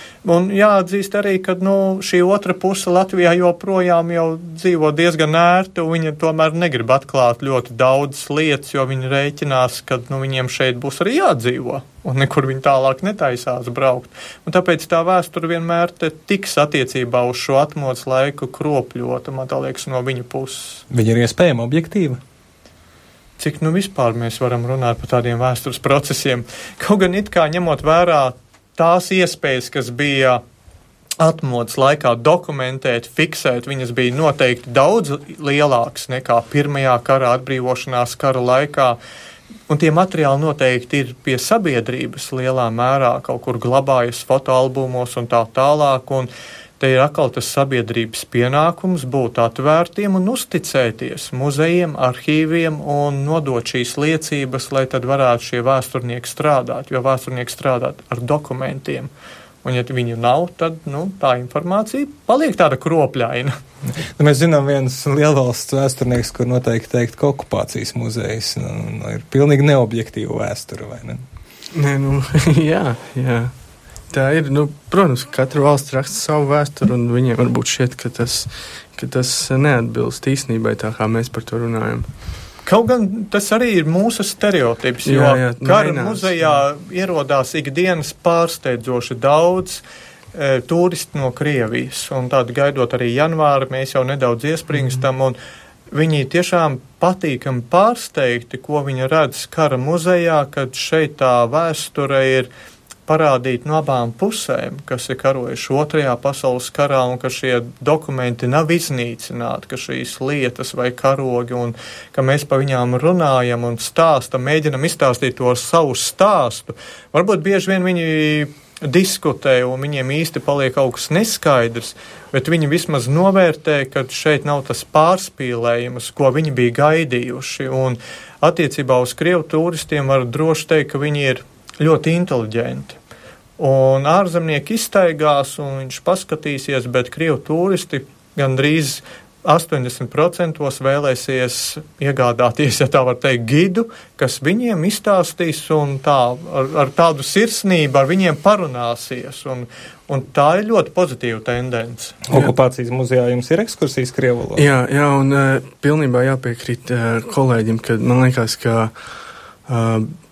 Un jāatzīst arī, ka nu, šī otra puse Latvijā joprojām jau dzīvo diezgan ērti, un viņi tomēr negrib atklāt ļoti daudzas lietas, jo viņi rēķinās, ka nu, viņiem šeit būs arī jādzīvo, un nekur viņi tālāk netaisās braukt. Un tāpēc tā vēsture vienmēr tiks attiecībā uz šo atmodas laiku kropļota, man tā liekas, no viņa puses. Viņa ir iespējama objektīva cik nu vispār mēs varam runāt par tādiem vēstures procesiem. Kaut gan it kā ņemot vērā tās iespējas, kas bija atmodas laikā dokumentēt, fiksēt, viņas bija noteikti daudz lielākas nekā pirmajā kara atbrīvošanās kara laikā. Un tie materiāli noteikti ir pie sabiedrības lielā mērā kaut kur glabājas fotoalbumos un tā tālāk. Un, Te ir atkal tas sabiedrības pienākums būt atvērtiem un uzticēties muzejiem, arhīviem un nodot šīs liecības, lai tad varētu šie vēsturnieki strādāt, jo vēsturnieki strādā ar dokumentiem. Un, ja viņu nav, tad nu, tā informācija paliek tāda kropļaina. Nu, mēs zinām, viens lielvalsts vēsturnieks, kur noteikti teikt, ka okupācijas muzejs nu, nu, ir pilnīgi neobjektīva vēsture, vai ne? Nē, nu, jā, jā. Tā ir. Nu, protams, katra valsts raksta savu vēsturi, un viņiem varbūt šķiet, ka tas, ka tas neatbilst īstenībai, tā kā mēs par to runājam. Kaut gan tas arī ir mūsu stereotips, jo jā, jā, kara mainās, muzejā jā. ierodās ikdienas pārsteidzoši daudz e, turisti no Krievijas, un tādu gaidot arī janvāri, mēs jau nedaudz iespringstam, mm. viņi tiešām patīkami pārsteigti, ko viņi redz kara muzejā, kad šeit tā vēsture ir parādīt no abām pusēm, kas ir karojuši otrajā pasaules karā un ka šie dokumenti nav iznīcināti, ka šīs lietas vai karogi un ka mēs pa viņām runājam un stāstam, mēģinam izstāstīt to savu stāstu. Varbūt bieži vien viņi diskutē un viņiem īsti paliek kaut kas neskaidrs, bet viņi vismaz novērtē, ka šeit nav tas pārspīlējums, ko viņi bija gaidījuši. Un attiecībā uz Krievu turistiem var droši teikt, ka viņi ir ļoti inteliģenti. Un ārzemnieki iztaigās, un viņš paskatīsies, bet krievu turisti gandrīz 80% vēlēsies iegādāties, ja tā var teikt, gidu, kas viņiem izstāstīs un tā ar, ar tādu sirsnību ar viņiem parunāsies. Un, un tā ir ļoti pozitīva tendence. Okupācijas muzejā jums ir ekskursijas Krievu valodā? Jā, jā, un uh, pilnībā jāpiekrīt uh, kolēģim, ka man liekas, ka uh,